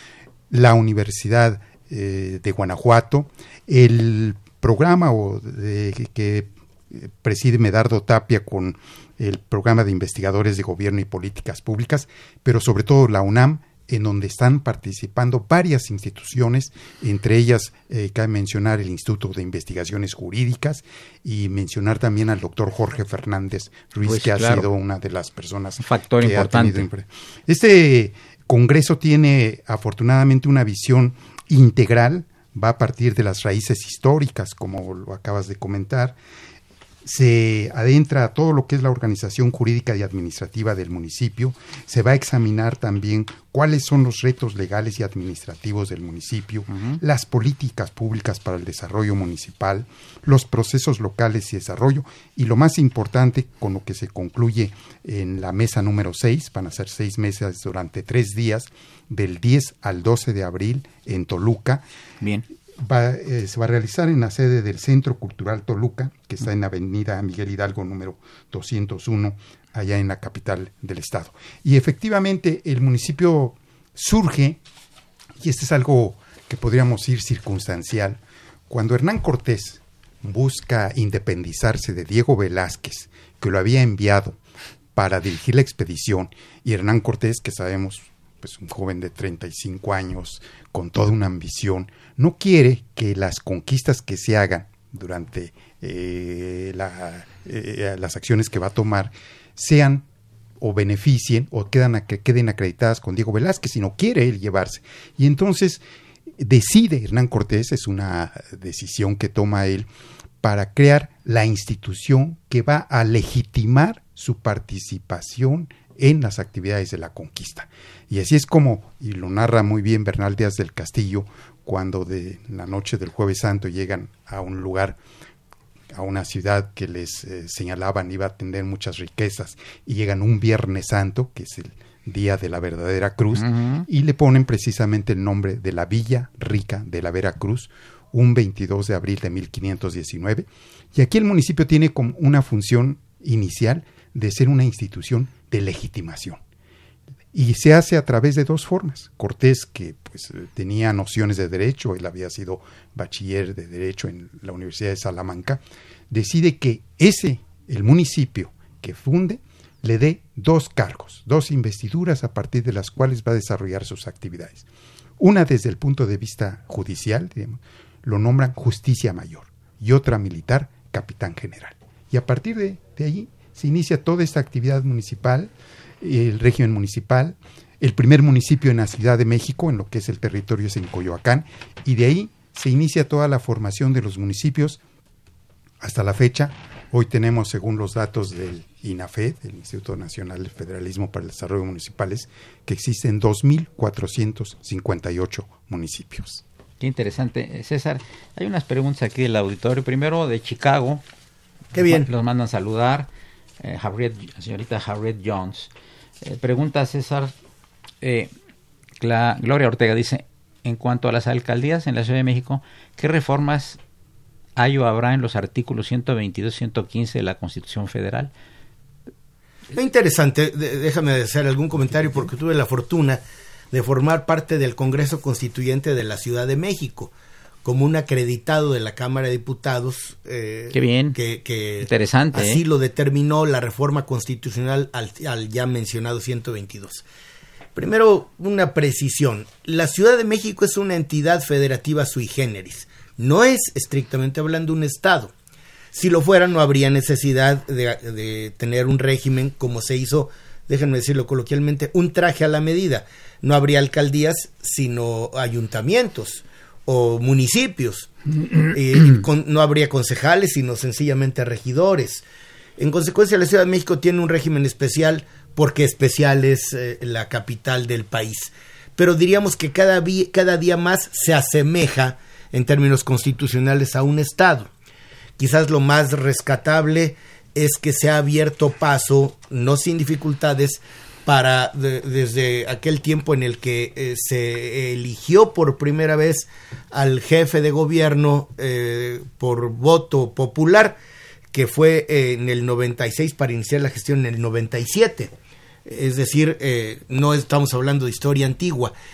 la Universidad eh, de Guanajuato, el programa o que preside Medardo Tapia con el programa de investigadores de gobierno y políticas públicas, pero sobre todo la UNAM, en donde están participando varias instituciones, entre ellas eh, cabe mencionar el Instituto de Investigaciones Jurídicas y mencionar también al doctor Jorge Fernández Ruiz, pues que ha sido una de las personas factor importante. Este Congreso tiene afortunadamente una visión integral, va a partir de las raíces históricas, como lo acabas de comentar, se adentra a todo lo que es la organización jurídica y administrativa del municipio, se va a examinar también cuáles son los retos legales y administrativos del municipio, las políticas públicas para el desarrollo municipal, los procesos locales y desarrollo, y lo más importante, con lo que se concluye en la mesa número 6, van a ser seis meses durante tres días, del 10 al 12 de abril en Toluca. Bien eh, se va a realizar en la sede del Centro Cultural Toluca, que está en la avenida Miguel Hidalgo número 201, allá en la capital del estado. Y efectivamente el municipio surge, y este es algo que podríamos decir circunstancial, cuando Hernán Cortés busca independizarse de Diego Velázquez, que lo había enviado para dirigir la expedición, y Hernán Cortés, que sabemos pues un joven de 35 años con toda una ambición, no quiere que las conquistas que se hagan durante eh, eh, las acciones que va a tomar sean o beneficien o queden acreditadas con Diego Velázquez, sino quiere él llevarse. Y entonces decide Hernán Cortés, es una decisión que toma él, para crear la institución que va a legitimar su participación en las actividades de la conquista. Y así es como, y lo narra muy bien Bernal Díaz del Castillo, cuando de la noche del jueves santo llegan a un lugar, a una ciudad que les eh, señalaban iba a tener muchas riquezas, y llegan un viernes santo, que es el día de la verdadera cruz, y le ponen precisamente el nombre de la Villa Rica de la Veracruz, un 22 de abril de 1519. Y aquí el municipio tiene como una función inicial de ser una institución de legitimación. Y se hace a través de dos formas. Cortés, que pues tenía nociones de derecho, él había sido bachiller de derecho en la Universidad de Salamanca, decide que ese, el municipio que funde, le dé dos cargos, dos investiduras a partir de las cuales va a desarrollar sus actividades. Una desde el punto de vista judicial, lo nombran justicia mayor, y otra militar, capitán general. Y a partir de, de allí se inicia toda esta actividad municipal, el régimen municipal, el primer municipio en la Ciudad de México, en lo que es el territorio es en Coyoacán, y de ahí se inicia toda la formación de los municipios hasta la fecha. Hoy tenemos, según los datos del INAFED, el Instituto Nacional del Federalismo para el Desarrollo Municipales, que existen 2.458 municipios. Qué interesante. César, hay unas preguntas aquí del auditorio. Primero de Chicago. Qué bien. Los mandan saludar. Eh, señorita Harriet Jones. Eh, pregunta César, eh, Gloria Ortega dice, en cuanto a las alcaldías en la Ciudad de México, ¿qué reformas hay o habrá en los artículos 122 y 115 de la Constitución Federal? Interesante, déjame hacer algún comentario porque tuve la fortuna de formar parte del Congreso Constituyente de la Ciudad de México como un acreditado de la Cámara de Diputados. Eh, Qué bien. Que, Interesante. Así ¿eh? lo determinó la reforma constitucional al, ya mencionado 122. Primero, una precisión. La Ciudad de México es una entidad federativa sui generis. No es, estrictamente hablando, un Estado. Si lo fuera, no habría necesidad de, de tener un régimen como se hizo, déjenme decirlo coloquialmente, un traje a la medida. No habría alcaldías, sino ayuntamientos o municipios. no habría concejales, sino sencillamente regidores. En consecuencia, la Ciudad de México tiene un régimen especial porque especial es eh, la capital del país. Pero diríamos que cada, cada día más se asemeja en términos constitucionales a un Estado. Quizás lo más rescatable es que se ha abierto paso, no sin dificultades, para desde aquel tiempo en el que eh, se eligió por primera vez al jefe de gobierno eh, por voto popular, que fue eh, en el 96 para iniciar la gestión en el 97. Es decir, no estamos hablando de historia antigua.